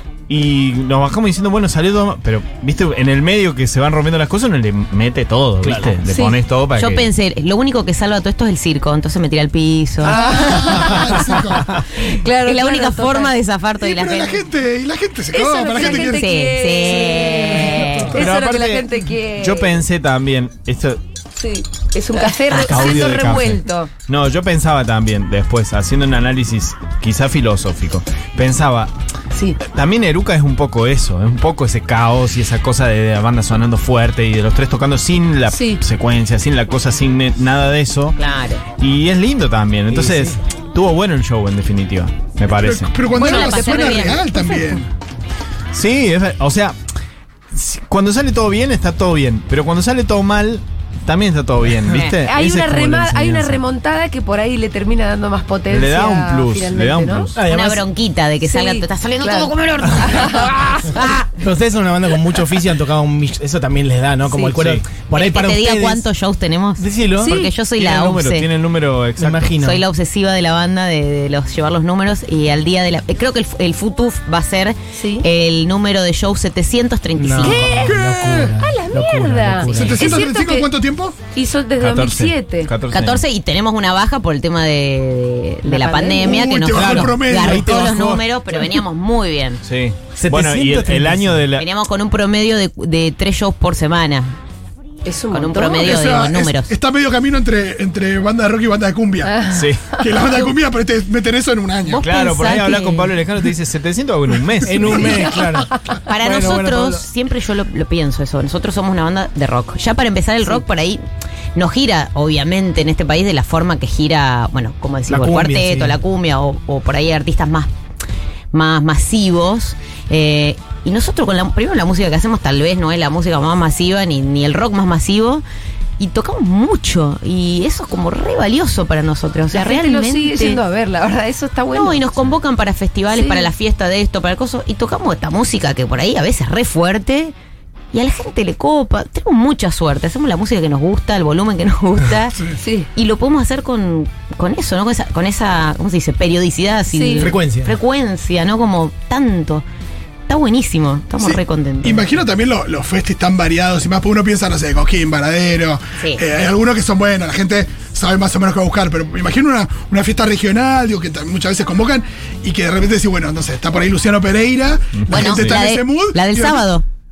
Y nos bajamos diciendo, bueno, salió todo. Pero, viste, en el medio que se van rompiendo las cosas, uno le mete todo, Claro. ¿viste? Le Sí. pones todo para Yo que. pensé, lo único que salva todo esto es el circo, entonces me tiré al piso. Ah, chico. Claro, es la claro, única total. forma de zafar todo Y y la pero la gente. gente, y la gente se Eso copa, es lo la que la gente gente quiere. quiere. Sí, sí. Eso es Pero lo que la aparte, gente quiere. Yo pensé también, esto Sí. Es un café re- Ah, Audio siendo de café. revuelto. No, yo pensaba también, después, haciendo un análisis quizá filosófico, pensaba, Sí. también Eruca es un poco eso, es un poco ese caos y esa cosa de la banda sonando fuerte y de los tres tocando sin la Sí. secuencia, sin la cosa, sin ne- nada de eso. Claro. Y es lindo también, entonces, tuvo bueno el show en definitiva, me parece. Pero, pero cuando Bueno, algo la se pasé pone re bien. real también. Sí, es ver- o sea, si- cuando sale todo bien, está todo bien, pero cuando sale todo mal, también está todo bien, ¿viste? Hay Esa una, es como la rema- hay una enseñanza. remontada que por ahí le termina dando más potencia. Le da un plus, le da un finalmente, ¿no? plus. Además- una bronquita de que Sí, salga, te está saliendo claro. todo como el orto. Pero ustedes son una banda con mucho oficio, han tocado un mill- Eso también les da, ¿no? Como Sí. el cuero. Sí. Por ahí ¿Querés para que te ustedes. diga cuántos shows tenemos? Decilo. Porque yo soy Tiene la el número, obse. tiene el número Me exacto. imagino. Soy la obsesiva de la banda de, de los llevar los números y al día de la eh, creo que el, f- el Futuf va a ser Sí. el número de shows 735. No, locura, ¡A la locura, mierda! locura. Sí, Es cierto 735, que- ¿cuánto tiempo? Hizo desde 2007. 14 y tenemos una baja por el tema de, de- de la, La pandemia, pandemia. que Uy, nos te bajó el promedio. garpó Ahí te los bajó. números, pero veníamos muy bien. Sí. Bueno, y el, el año de la. Veníamos con un promedio de, de tres shows por semana. Es un Con un montón. promedio O de- sea, digo, números. está medio camino entre, entre banda de rock y banda de cumbia. Ah. Sí. Que la banda de cumbia pero te meten eso en un año. ¿Vos Claro, por ahí pensá hablas que- con Pablo Alejandro y te dice 700 o en un mes. En un mes, claro. Para Bueno, bueno, nosotros, Pablo. siempre yo lo, lo pienso eso, nosotros somos una banda de rock. Ya para empezar el rock por ahí no gira, obviamente, en este país de la forma que gira, bueno, como decimos, La el cumbia, cuarteto, sí. la cumbia o, o por ahí artistas más, más masivos. Eh, y nosotros con la, primero la música que hacemos tal vez no es la música más masiva ni, ni el rock más masivo. Y tocamos mucho y eso es como re valioso para nosotros. O sea, La gente realmente... lo sigue yendo a ver, la verdad, eso está bueno. No, y nos convocan para festivales, Sí. para la fiesta de esto, para cosas, y tocamos esta música que por ahí a veces es re fuerte. Y a la gente le copa, tenemos mucha suerte, hacemos la música que nos gusta, el volumen que nos gusta, Sí. y lo podemos hacer con, con eso, ¿no? Con esa, con esa, ¿cómo se dice? Periodicidad, así, Sí. Frecuencia. frecuencia, ¿no? Como tanto. Está buenísimo, estamos Sí, re contentos. Imagino también lo- los festis tan variados y más, porque uno piensa, no sé, Coquín, Varadero. Sí. eh, hay algunos que son buenos, la gente sabe más o menos qué buscar, pero me imagino una, una fiesta regional, digo, que tam- muchas veces convocan y que de repente decís, bueno, no sé, está por ahí Luciano Pereira, la Bueno, gente está la, en de- ese mood. la del y de- sábado.